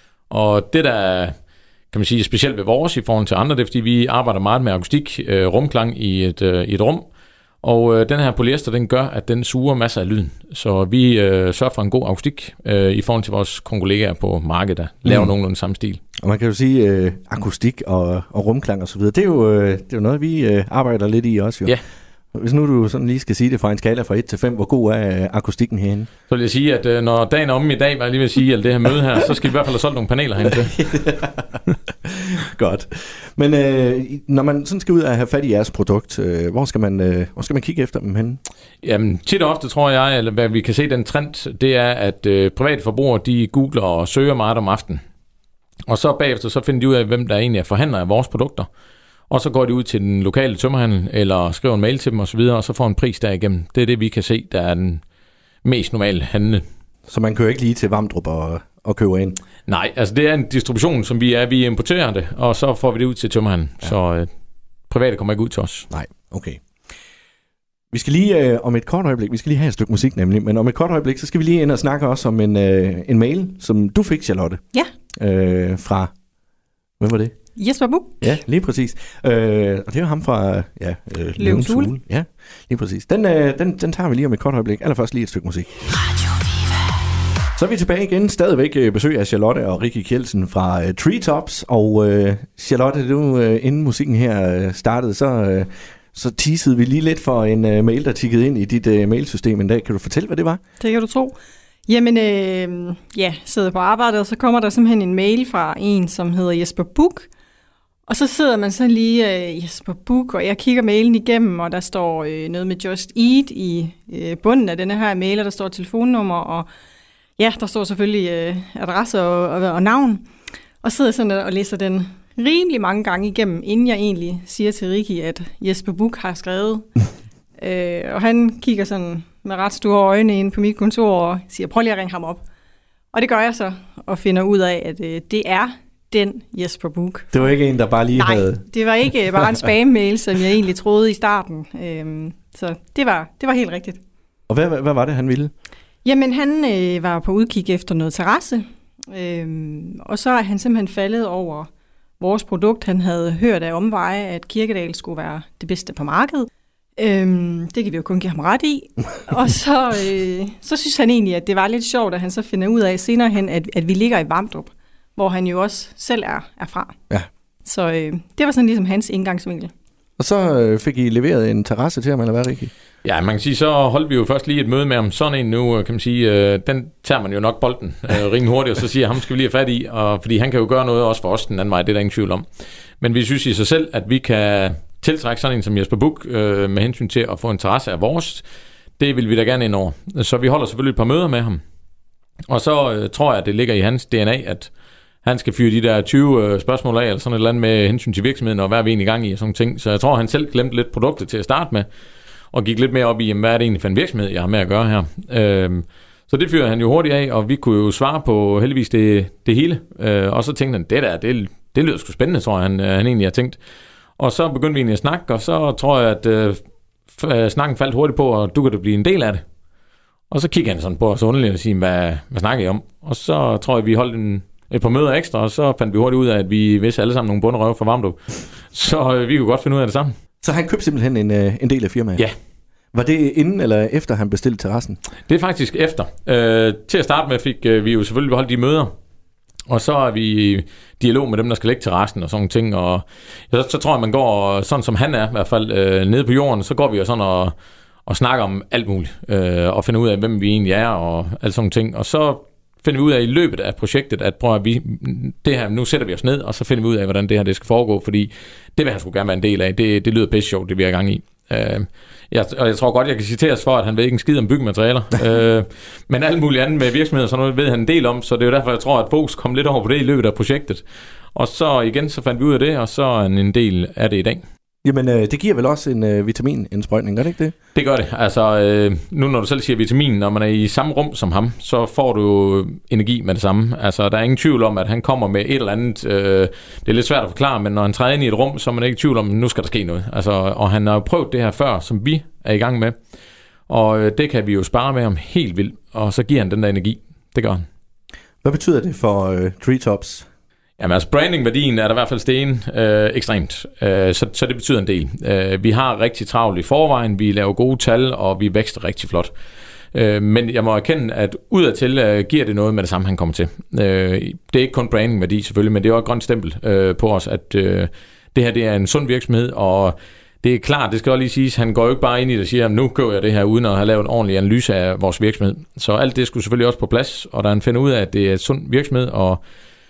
Og det, der er, kan man sige, specielt ved vores i forhold til andre, det er, fordi vi arbejder meget med akustik, øh, rumklang i et, øh, i et rum. Og øh, den her polyester, den gør, at den suger masser af lyden. Så vi øh, sørger for en god akustik øh, i forhold til vores kollegaer på markedet, der laver Mm. nogenlunde samme stil. Og man kan jo sige, øh, akustik og, og rumklang og så videre, det er jo, øh, det er jo noget, vi øh, arbejder lidt i også jo. Ja. Hvis nu du sådan lige skal sige det fra en skala fra 1 til 5, hvor god er øh, akustikken herinde? Så vil jeg sige, at øh, når dagen er omme i dag, var jeg lige ved at sige, at det her møde her, så skal vi i hvert fald have solgt nogle paneler herinde til. Godt. Men øh, når man sådan skal ud og have fat i jeres produkt, øh, hvor, skal man, øh, hvor skal man kigge efter dem hen? Jamen, tit og ofte tror jeg, eller hvad vi kan se den trend, det er, at øh, private forbrugere, de googler og søger meget om aftenen. Og så bagefter, så finder de ud af, hvem der egentlig er forhandler af vores produkter. Og så går de ud til den lokale tømmerhandel, eller skriver en mail til dem osv., og så får en pris derigennem. Det er det, vi kan se, der er den mest normale handle. Så man kører ikke lige til Vamdrup og, og køber ind. Nej, altså det er en distribution, som vi er. Vi importerer det, og så får vi det ud til tømmerhandel. Ja. Så øh, private kommer ikke ud til os. Nej, okay. Vi skal lige øh, om et kort øjeblik, vi skal lige have et stykke musik nemlig, men om et kort øjeblik, så skal vi lige ind og snakke også om en, øh, en mail, som du fik, Charlotte. Ja. Øh, fra, hvem var det? Jesper Buch. Ja, lige præcis. Øh, og det er jo ham fra ja, øh, Løvens Hule. Hule. Ja, lige præcis. Den, øh, den, den tager vi lige om et kort øjeblik. Allerførst lige et stykke musik. Så er vi tilbage igen. Stadigvæk øh, besøg af Charlotte og Rikke Kjeldsen fra øh, Treetops. Og øh, Charlotte, du, øh, inden musikken her øh, startede, så, øh, så teasede vi lige lidt for en øh, mail, der tikkede ind i dit øh, mailsystem en dag. Kan du fortælle, hvad det var? Det kan du tro. Jamen, øh, ja, sidder på arbejde, og så kommer der simpelthen en mail fra en, som hedder Jesper Buch. Og så sidder man sådan lige, øh, Jesper Buch, og jeg kigger mailen igennem, og der står øh, noget med Just Eat i øh, bunden af denne her mail, og der står telefonnummer, og ja, der står selvfølgelig øh, adresse og, og, og navn. Og sidder sådan og læser den rimelig mange gange igennem, inden jeg egentlig siger til Rikki, at Jesper Buch har skrevet. øh, og han kigger sådan med ret store øjne ind på mit kontor og siger, prøv lige at ringe ham op. Og det gør jeg så, og finder ud af, at øh, det er den Jesper Buch. Det var ikke en, der bare lige Nej, havde... det var ikke bare en spam-mail, som jeg egentlig troede i starten. Øhm, så det var, det var helt rigtigt. Og hvad, hvad, hvad var det, han ville? Jamen, han øh, var på udkig efter noget terrasse, øhm, og så er han simpelthen faldet over vores produkt. Han havde hørt af omveje, at Kirkedal skulle være det bedste på markedet. Øhm, det kan vi jo kun give ham ret i. og så, øh, så synes han egentlig, at det var lidt sjovt, at han så finder ud af senere hen, at, at vi ligger i Vamdrup, hvor han jo også selv er, er fra. Ja. Så øh, det var sådan ligesom hans indgangsvinkel. Og så øh, fik I leveret en terrasse til ham, eller hvad, Rikke? Ja, man kan sige, så holdt vi jo først lige et møde med ham. Sådan en nu, øh, kan man sige, øh, den tager man jo nok bolden øh, rimelig hurtigt, og så siger, ham skal vi lige have fat i, og, fordi han kan jo gøre noget også for os den anden vej, det er der ingen tvivl om. Men vi synes i sig selv, at vi kan tiltrække sådan en som Jesper Buk øh, med hensyn til at få en terrasse af vores. Det vil vi da gerne ind over. Så vi holder selvfølgelig et par møder med ham. Og så øh, tror jeg, at det ligger i hans DNA, at han skal fyre de der 20 øh, spørgsmål af, eller sådan et eller andet med hensyn til virksomheden, og hvad er vi egentlig i gang i, og sådan ting. Så jeg tror, han selv glemte lidt produktet til at starte med, og gik lidt mere op i, jamen, hvad er det egentlig for en virksomhed, jeg har med at gøre her. Øhm, så det fyrer han jo hurtigt af, og vi kunne jo svare på heldigvis det, det hele. Øh, og så tænkte han, det der, det, det lyder sgu spændende, tror jeg, han, øh, han egentlig har tænkt. Og så begyndte vi egentlig at snakke, og så tror jeg, at øh, øh, snakken faldt hurtigt på, og du kan da blive en del af det. Og så kiggede han sådan på os underligt og sige, hvad, hvad snakker I om? Og så tror jeg, vi holdt en, et par møder ekstra, og så fandt vi hurtigt ud af, at vi vidste alle sammen nogle bunderøve fra Varmdrup. Så øh, vi kunne godt finde ud af det sammen. Så han købte simpelthen en, øh, en del af firmaet? Ja. Var det inden eller efter, han bestilte terrassen? Det er faktisk efter. Øh, til at starte med fik øh, vi jo selvfølgelig holdt de møder, og så er vi i dialog med dem, der skal lægge terrassen og sådan ting. Og så, så tror jeg, man går, sådan som han er i hvert fald, øh, nede på jorden, så går vi jo sådan og, og snakker om alt muligt. Øh, og finder ud af, hvem vi egentlig er og alt sådan ting. Og så finder vi ud af i løbet af projektet, at prøv at vi, det her, nu sætter vi os ned, og så finder vi ud af, hvordan det her det skal foregå, fordi det vil han skulle gerne være en del af. Det, det lyder bedst sjovt, det vi er i gang i. Øh, jeg, og jeg tror godt, jeg kan citeres for, at han ved ikke en skid om byggematerialer. øh, men alt muligt andet med virksomheder, så noget ved han en del om, så det er jo derfor, jeg tror, at fokus kom lidt over på det i løbet af projektet. Og så igen, så fandt vi ud af det, og så er en del af det i dag. Jamen, øh, det giver vel også en øh, vitaminindsprøjtning, gør det ikke det? Det gør det. Altså, øh, nu når du selv siger vitamin, når man er i samme rum som ham, så får du energi med det samme. Altså, der er ingen tvivl om, at han kommer med et eller andet. Øh, det er lidt svært at forklare, men når han træder ind i et rum, så er man ikke i tvivl om, at nu skal der ske noget. Altså, og han har jo prøvet det her før, som vi er i gang med. Og øh, det kan vi jo spare med ham helt vildt, og så giver han den der energi. Det gør han. Hvad betyder det for øh, Treetops Jamen altså brandingværdien er der i hvert fald sten øh, ekstremt, øh, så, så det betyder en del. Øh, vi har rigtig travlt i forvejen, vi laver gode tal, og vi vækster rigtig flot. Øh, men jeg må erkende, at udadtil øh, giver det noget med det samme, han kommer til. Øh, det er ikke kun brandingværdi selvfølgelig, men det er også et grønt stempel øh, på os, at øh, det her det er en sund virksomhed, og det er klart, det skal også lige siges, han går jo ikke bare ind i det og siger, at nu gør jeg det her, uden at have lavet en ordentlig analyse af vores virksomhed. Så alt det skulle selvfølgelig også på plads, og da han finder ud af, at det er en sund virksomhed, og